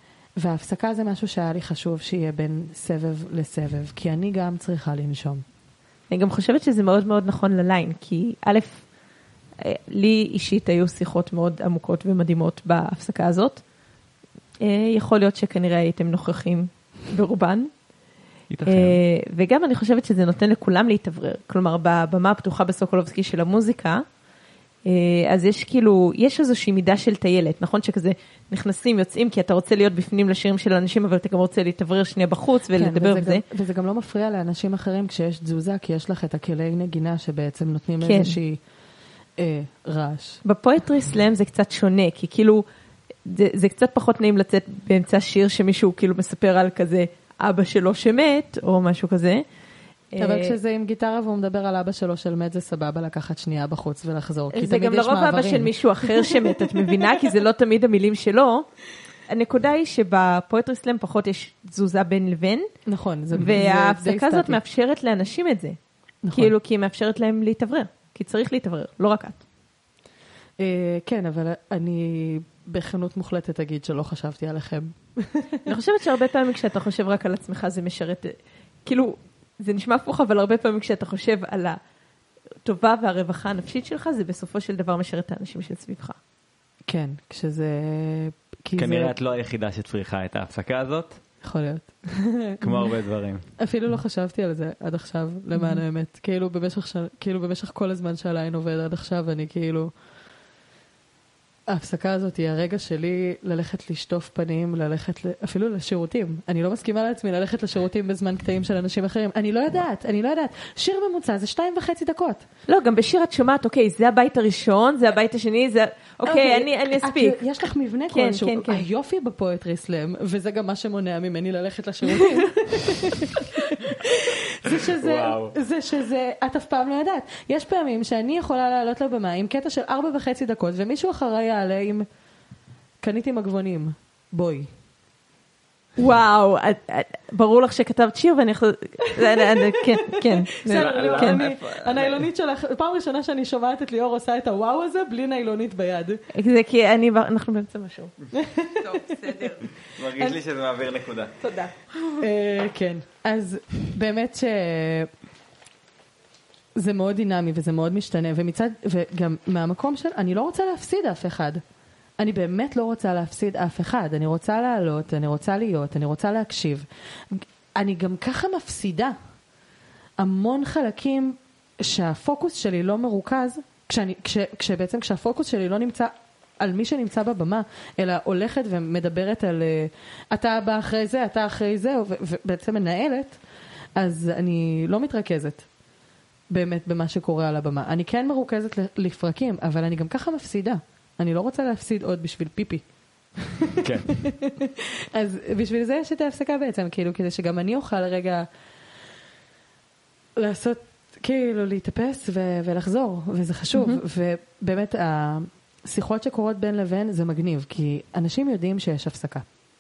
וההפסקה זה משהו שהיה לי חשוב שיהיה בין סבב לסבב, כי אני גם צריכה לנשום. אני גם חושבת שזה מאוד מאוד נכון לליין, כי א', אה, לי אישית היו שיחות מאוד עמוקות ומדהימות בהפסקה הזאת. אה, יכול להיות שכנראה הייתם נוכחים ברובן. אה, וגם אני חושבת שזה נותן לכולם להתאוורר. כלומר, בבמה הפתוחה בסוקולובסקי של המוזיקה, אה, אז יש כאילו, יש איזושהי מידה של טיילת, נכון? שכזה נכנסים, יוצאים, כי אתה רוצה להיות בפנים לשירים של אנשים, אבל אתה גם רוצה להתאוורר שנייה בחוץ ולדבר כן, וזה. גם, וזה גם לא מפריע לאנשים אחרים כשיש תזוזה, כי יש לך את הכלי נגינה שבעצם נותנים כן. איזושהי אה, רעש. בפואטרי סלאם זה קצת שונה, כי כאילו, זה, זה קצת פחות נעים לצאת באמצע שיר שמישהו כאילו מספר על כזה אבא שלו שמת, או משהו כזה. אבל אה, כשזה עם גיטרה והוא מדבר על אבא שלו של מת, זה סבבה לקחת שנייה בחוץ ולחזור, כי זה תמיד גם יש לרוב אבא מעברים. של מישהו אחר שמת, את מבינה? כי זה לא תמיד המילים שלו. הנקודה היא שבפואטרי סלאם פחות יש תזוזה בין לבין, נכון, זה זה די וההפסקה הזאת סטטי. מאפשרת לאנשים את זה. נכון. כאילו, כי היא מאפשרת להם להתאוורר. כי צריך להתאוורר, לא רק את. אה, כן, אבל אני בכנות מוחלטת אגיד שלא חשבתי עליכם. אני חושבת שהרבה פעמים כשאתה חושב רק על עצמך זה משרת, כאילו, זה נשמע הפוך, אבל הרבה פעמים כשאתה חושב על הטובה והרווחה הנפשית שלך, זה בסופו של דבר משרת את האנשים שסביבך. כן, כשזה... כי זה כנראה את לא היחידה שצריכה את ההפסקה הזאת, יכול להיות. כמו הרבה דברים. אפילו לא חשבתי על זה עד עכשיו, למען האמת. כאילו במשך, ש... כאילו במשך כל הזמן שהליין עובד עד עכשיו, אני כאילו... ההפסקה הזאת היא הרגע שלי ללכת לשטוף פנים, ללכת ל... אפילו לשירותים. אני לא מסכימה לעצמי ללכת לשירותים בזמן קטעים של אנשים אחרים. אני לא יודעת, אני לא יודעת. שיר ממוצע זה שתיים וחצי דקות. לא, גם בשיר את שומעת, אוקיי, זה הבית הראשון, זה הבית השני, זה... אוקיי, אני, אני את- אספיק. יש לך מבנה כן, כלשהו. כן, כן. היופי בפואטרי סלאם, וזה גם מה שמונע ממני ללכת לשירותים. זה שזה, וואו. זה שזה, את אף פעם לא יודעת. יש פעמים שאני יכולה לעלות לבמה עם קטע של ארבע וחצי דקות, ומישהו אחריי יעלה עם קניתי מגבונים. בואי. וואו, ברור לך שכתבת שיר ואני יכול... זה- זה- זה- כן, כן. בסדר, לא, איפה- הניילונית שלך, פעם ראשונה שאני שומעת את ליאור עושה את הוואו הזה בלי ניילונית ביד. זה כי אני, אנחנו באמצע משהו. טוב, בסדר. מרגיש לי שזה מעביר נקודה. תודה. אה, כן, אז באמת ש... זה מאוד דינמי וזה מאוד משתנה, ומצד, וגם מהמקום של, אני לא רוצה להפסיד אף אחד. אני באמת לא רוצה להפסיד אף אחד. אני רוצה לעלות, אני רוצה להיות, אני רוצה להקשיב. אני גם ככה מפסידה המון חלקים שהפוקוס שלי לא מרוכז, כשאני, כש, כשבעצם כשהפוקוס שלי לא נמצא על מי שנמצא בבמה, אלא הולכת ומדברת על אה, אתה בא אחרי זה, אתה אחרי זה, ובעצם מנהלת, אז אני לא מתרכזת באמת במה שקורה על הבמה. אני כן מרוכזת לפרקים, אבל אני גם ככה מפסידה. אני לא רוצה להפסיד עוד בשביל פיפי. כן. אז בשביל זה יש את ההפסקה בעצם, כאילו, כדי שגם אני אוכל רגע לעשות, כאילו, להתאפס ו- ולחזור, וזה חשוב. ובאמת, השיחות שקורות בין לבין זה מגניב, כי אנשים יודעים שיש הפסקה.